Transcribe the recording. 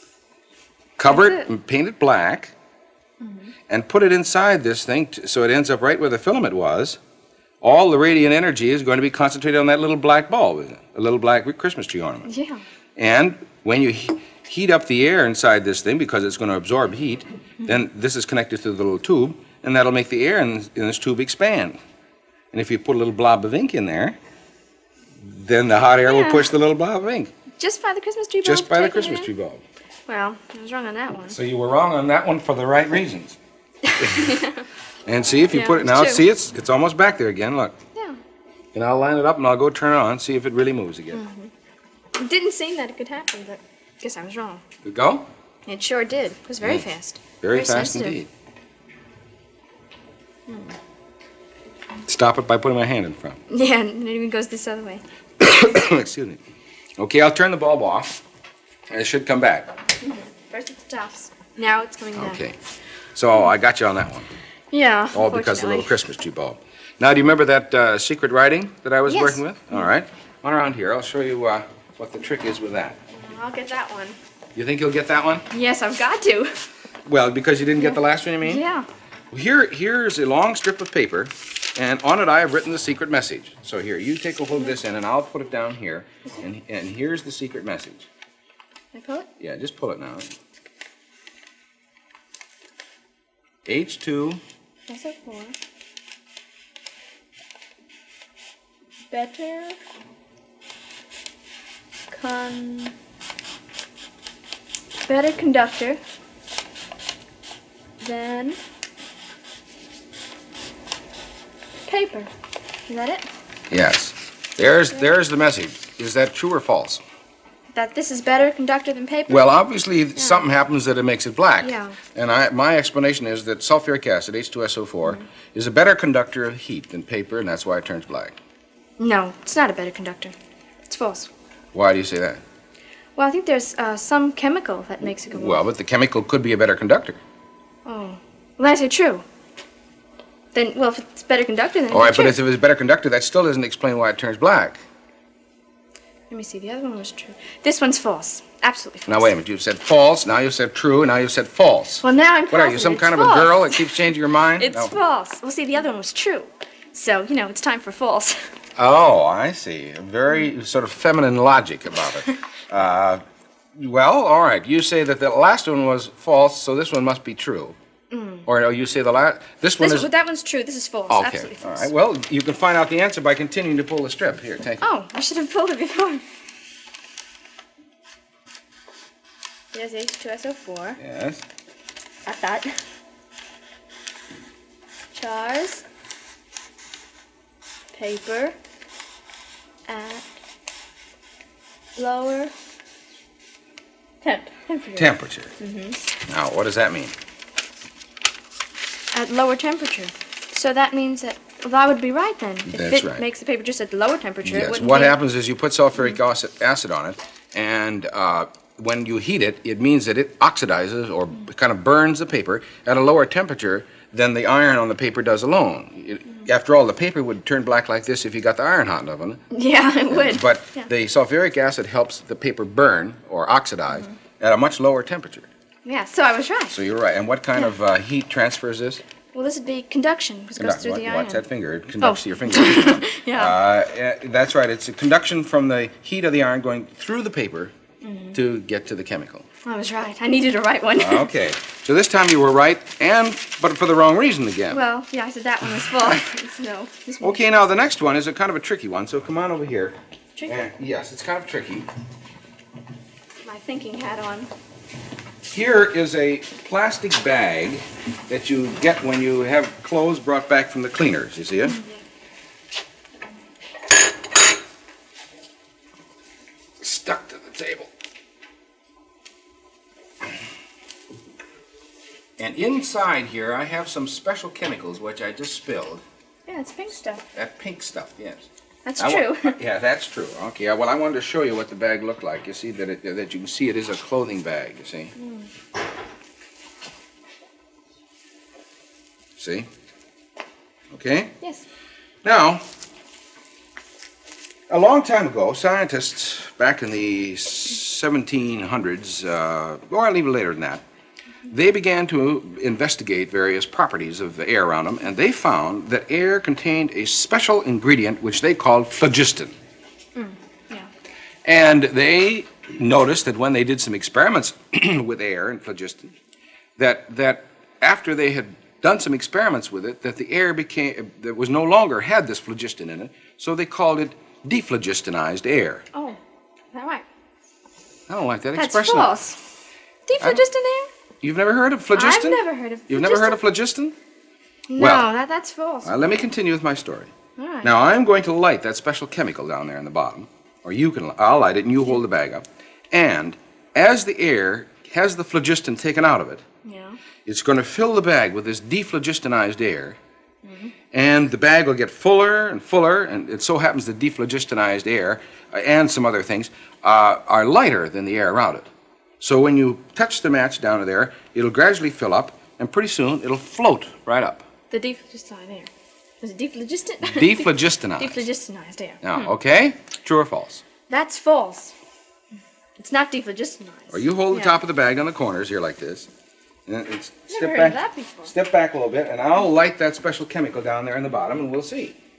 cover it it. and paint it black, Mm-hmm. and put it inside this thing t- so it ends up right where the filament was, all the radiant energy is going to be concentrated on that little black ball, isn't it? A little black Christmas tree ornament. Yeah. And when you he- heat up the air inside this thing, because it's going to absorb heat, mm-hmm. then this is connected to the little tube, and that'll make the air in, in this tube expand. And if you put a little blob of ink in there, then the hot air will push the little blob of ink Just by the Christmas tree bulb. just by the Christmas tree bulb. Well, I was wrong on that one. So you were wrong on that one for the right reasons. and see if you Yeah, put it now. See, it's it's almost back there again. Look, Yeah. and I'll line it up and I'll go turn it on. See if it really moves again. It didn't seem that it could happen, but I guess I was wrong. Good go. It sure did. It was very Mm. fast. Very, fast sensitive. indeed. Stop it by putting my hand in front. Yeah, and it even goes this other way. Excuse me. Okay, I'll turn the bulb off, and it should come back. First it stops. Now it's coming down. Okay. So I got you on that one. Yeah. All because of the little. Christmas tree bulb. Now, do you remember that uh, secret writing that I was Yes. working with? All right. On around here, I'll show you uh, what the trick is with that. I'll get that one. You think you'll get that one? Yes, I've got to. Well, because you didn't get the last one, you mean? Yeah. Here, here's a long strip of paper, and on it I have written the secret message. So here, you take a hold of this end, and I'll put it down here, and, and here's the secret message. Can I pull it? Yeah, just pull it now. H2 That's a four. Better con better conductor than paper. Is that it? Yes. There's there's the message. Is that true or false? That this is better conductor than paper? Well, obviously something happens that it makes it black. Yeah. And I my explanation is that sulfuric acid H2SO4 Mm-hmm. is a better conductor of heat than paper, and that's why it turns black. no, it's not a better conductor. It's false. Why do you say that? Well, I think there's uh, some chemical that makes it go Well, but the chemical could be a better conductor. Oh. Well, that's true. Then, well, if it's better conductor, then All right, but if it was a better conductor, that still doesn't explain why it turns black. Let me see. The other one was true. This one's false. Absolutely false. Now wait a minute. You've said false. Now you've said true. Now you've said false. Well, now I'm what are you, some kind of a girl that keeps changing your mind? It's No. false. Well, see, the other one was true. So, you know, it's time for false. Oh, I see. Very sort of feminine logic about it. uh, well, all right. You say that the last one was false, so this one must be true. Or no, you say the last. This one Mm. This, is. that one's true. This is false. Okay. Absolutely All false. right. Well, you can find out the answer by continuing to pull the strip. Here, take it. Oh, I should have pulled it before. There's H2SO4. Yes. Got that. Chars. Paper. At lower temp. Temperature. Temperature. Mm-hmm. Now, what does that mean? At lower temperature. So that means that well, that would be right then. If That's it right. makes the paper just at lower temperature, Yes. What happens is you put sulfuric acid, acid on it, and uh, when you heat it, it means that it oxidizes or kind of burns the paper at a lower temperature than the iron on the paper does alone. It- after all, the paper would turn black like this if you got the iron hot enough on it. Yeah, it would. But yeah. the sulfuric acid helps the paper burn or oxidize Mm-hmm. at a much lower temperature. Yeah, so I was right. So you're right. And what kind Yeah. of uh, heat is this? Well, this would be conduction because it goes through what- the iron. Watch that finger. It conducts Oh. to your finger. Yeah. Uh, that's right. It's a conduction from the heat of the iron going through the paper Mm-hmm. to get to the chemical. I was right. I needed a right one. Okay. So this time you were right, and but for the wrong reason again. well, yeah, I said that one was false. no, this. Okay. Now the next one is a kind of a tricky one. So come on over here. Tricky. Eh, yes, it's kind of tricky. My thinking hat on. Here is a plastic bag that you get when you have clothes brought back from the cleaners. You see it? Stuck to the table. And inside here, I have some special chemicals which I just spilled. Yeah, it's pink stuff. That pink stuff, yes. That's I true. Yeah, that's true. Okay, well, I wanted to show you what the bag looked like. You see that it, that you can see it is a clothing bag, you see? See? Okay? yes. Now, a long time ago, scientists back in the 1700s, uh, or it later than that, they began to investigate various properties of the air around them, and they found that air contained a special ingredient which they called phlogiston. Yeah. And they noticed that when they did some experiments with air and phlogiston, that, that after they had done some experiments with it, that the air became, that was no longer had this phlogiston in it, so they called it dephlogistonized air. Oh, is that right? I don't like that That's expression. false. Dephlogiston air? You've never heard of phlogiston? I've never heard of phlogiston. You've never heard of phlogiston? No, Well- that, that's false. Uh, let me continue with my story. All right. Now, I'm going to light that special chemical down there in the bottom, or you can, I'll light it and you hold the bag up. And as the air has the phlogiston taken out of it, yeah. it's going to fill the bag with this dephlogistonized air, mm -hmm. and the bag will get fuller and fuller, and it so happens the dephlogistonized air uh, and some other things uh, are lighter than the air around it. So when you touch the match down to there, it'll gradually fill up, and pretty soon it'll float right up. The dephlogistonized air. Is it dephlogiston? Dephlogistonized. Dephlogistonized air. Now, hmm. okay? True or false? That's false. It's not dephlogistonized. Or you hold the Yeah. top of the bag on the corners here like this. And then it's Never step back. that before. Step back a little bit, and I'll light that special chemical down there in the bottom, and we'll see.